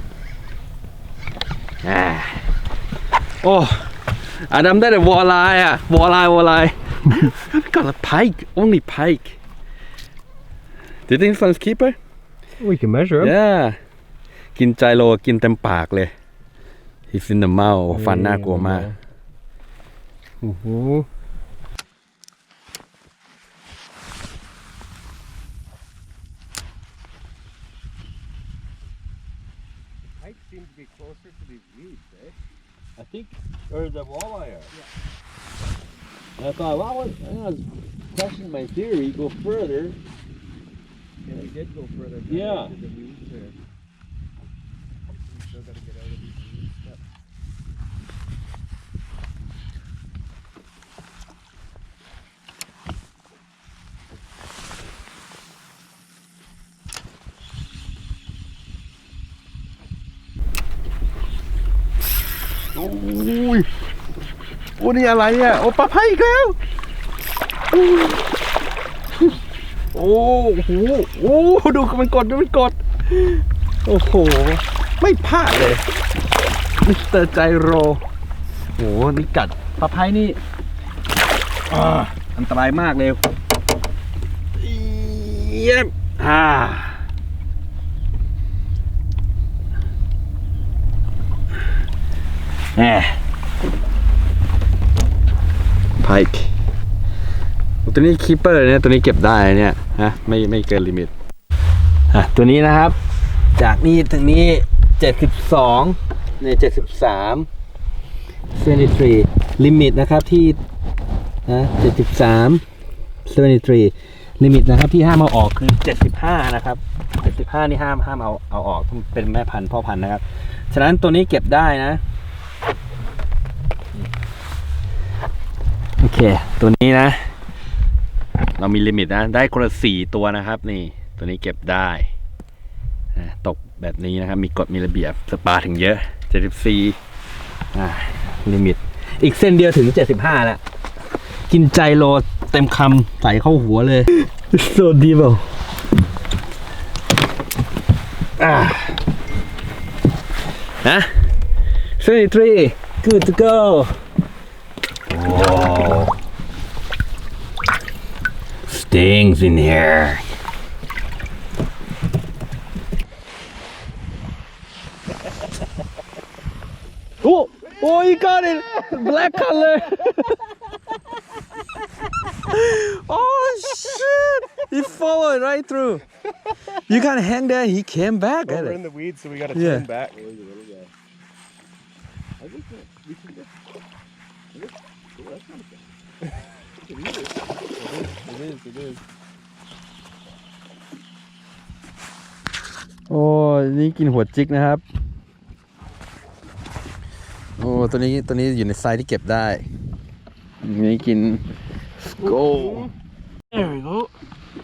Ah. Oh, and I'm there, walleye, walleye, walleye we got a pike, only pike. Do you think this one's keeper? We can measure him. Yeah. กินใจโลกินเต็มปากเลย He's in the mouth ฟันน่ากลัวมาก โอ้โห Pike seem to be closer to these weeds, eh? I think, or the walleye are. And I thought, well, I was, I was questioning my theory, go further. And they did go further. Yeah. into the weeds there. We still gotta get out of นี่อะไรอะ โอ้ปลาไพ่อีกแล้ว โอ้โหโอ้ดูมันกดดูมันกด โอ้โห ไม่พลาดเลยมิสเตอร์ใจโรโอ้โหนี่กัดปลาไพ่นี่อันตรายมากเลยเยี่ยมอ่าแหม ไพค์ตัวนี้คีเปอร์เนี่ยตัวนี้เก็บได้เนี่ยฮะไม่ไม่เกินลิมิตอะตัวนี้นะครับ จากนี้ถึงนี้เจ็ดสิบสองเนี่ยเจ็ดสิบสามเซนิทรีลิมิตนะครับที่นะเจ็ดสิบสามเซนิทรีลิมิตนะครับที่ห้ามเอาออกคือเจ็ดสิบห้านะครับเจ็ดสิบห้านี่ห้ามห้ามเอาเอาออกเป็นแม่พันธุ์พ่อพันธุ์นะครับ ฉะนั้นตัวนี้เก็บได้นะ เค ตัวนี้นะ เรามีลิมิตนะ ได้คนละสี่ตัวนะครับ นี่ ตัวนี้เก็บได้นะตกแบบนี้นะครับ มีกฎมีระเบียบสปาถึงเยอะ74อ่าลิมิต อีกเส้นเดียวถึง75แล้ว กินใจโลเต็มคำใส่เข้าหัวเลย so devil อ่านะ73 good to go stings in here. oh, oh, you got it! black color oh shit he followed right through you can't hang there he came back Well, we're it in the weeds, so we got to Yeah. turn back. It is, it is. โอ้นี่กินหัวจิกนะครับ โอ้ตัวนี้ตัวนี้อยู่ในไซส์ที่เก็บได้นี่กินโก้ There we go.